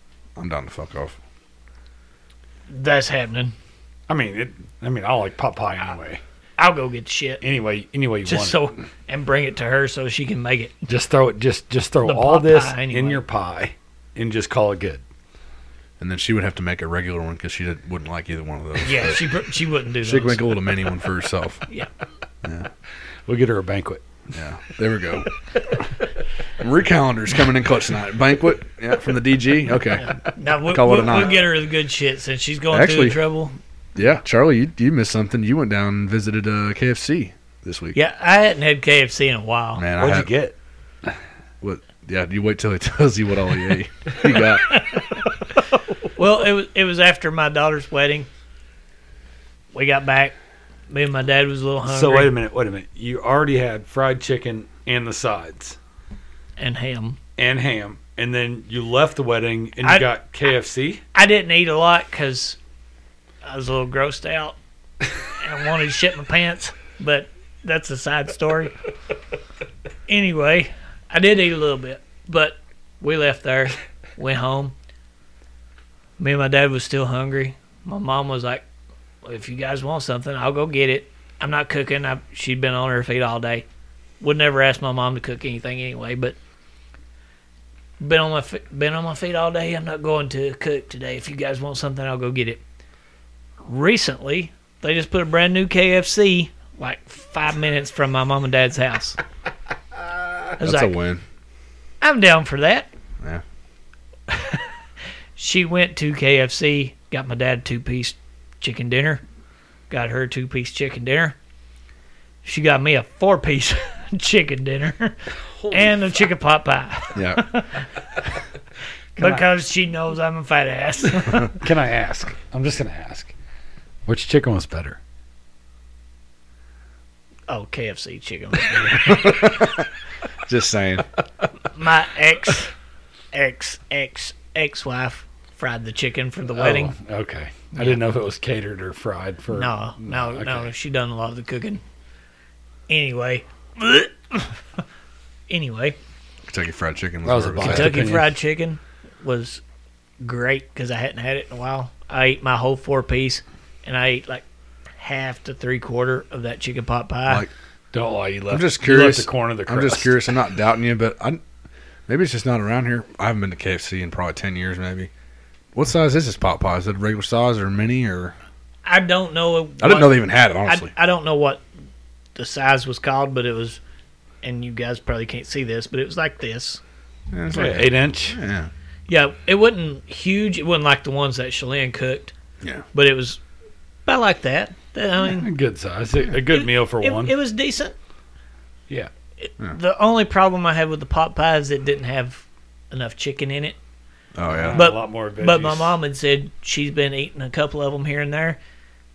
I'm down to fuck off. That's happening. I mean, it. I mean, I like pot pie anyway. I'll go get shit Anyway, anyway you want. just it. so and bring it to her so she can make it. just throw it. Just just throw The all pot this pie in anyway. your pie and just call it good. And then she would have to make a regular one because she did, wouldn't like either one of those. Yeah, she pr- she wouldn't do She could make that. a little mini one for herself. Yeah, We'll get her a banquet. Yeah, there we go. Recalendar's coming in clutch tonight. Banquet, yeah, from the DG. Okay, now we, Call it we, a night. we'll get her the good shit since she's going Actually- through trouble. yeah, Charlie, you, you missed something. You went down and visited uh, KFC this week. Yeah, I hadn't had KFC in a while. man, I What'd had, you get? What? Yeah, you wait till he tells you what all he ate. he got. Well, it was it was after my daughter's wedding. We got back. Me and my dad was a little hungry. So wait a minute. Wait a minute. You already had fried chicken and the sides and ham. and ham, and then you left the wedding and you I- got KFC. I didn't eat a lot because I was a little grossed out and wanted to shit my pants, but that's a side story. Anyway, I did eat a little bit, but we left there, went home. Me and my dad was still hungry. My mom was like, well, "If you guys want something, I'll go get it. I'm not cooking. I, she'd been on her feet all day. Would never ask my mom to cook anything anyway, but been on my fe- been on my feet all day. I'm not going to cook today. If you guys want something, I'll go get it. Recently, they just put a brand new KFC like five minutes from my mom and dad's house. I was That's like, a win. I'm down for that. Yeah. she went to KFC, got my dad two piece chicken dinner, got her two piece chicken dinner. She got me a four piece chicken dinner and a chicken pot pie Yeah, Come on. because she knows I'm a fat ass. Can I ask? I'm just gonna ask. Which chicken was better? oh, KFC chicken. just saying. My ex, ex, ex, ex wife fried the chicken for the wedding. Oh, okay. I didn't know if it was catered or fried for. mm, No, Mm, no, okay. no. She done a lot of the cooking. Anyway. anyway, Kentucky Fried Chicken. That was where it a biased at. Kentucky opinion. Fried Chicken was great because I hadn't had it in a while. I ate my whole four piece, and I ate like half to three quarter of that chicken pot pie. Like, Don't lie. You left. I'm just you left curious. the corner of the I'm crust. just curious. I'm not doubting you, but I maybe it's just not around here. I haven't been to KFC in probably ten years, maybe. What size is this pot pie? Is it regular size or mini or? I don't know. I what- didn't know they even had it. Honestly, I, I don't know what the size was called, but it was, and you guys probably can't see this, but it was like this. yeah, it's Yeah, like- eight inch. yeah. Yeah, it wasn't huge. It wasn't like the ones that Shalane cooked. Yeah. But it was about like that. That- I mean, A good size. A a good meal for it, one. it was decent. yeah. The only problem I had with the pot pie is it didn't have enough chicken in it. Oh yeah. But- a lot more veggies. But my mom had said she's been eating a couple of them here and there.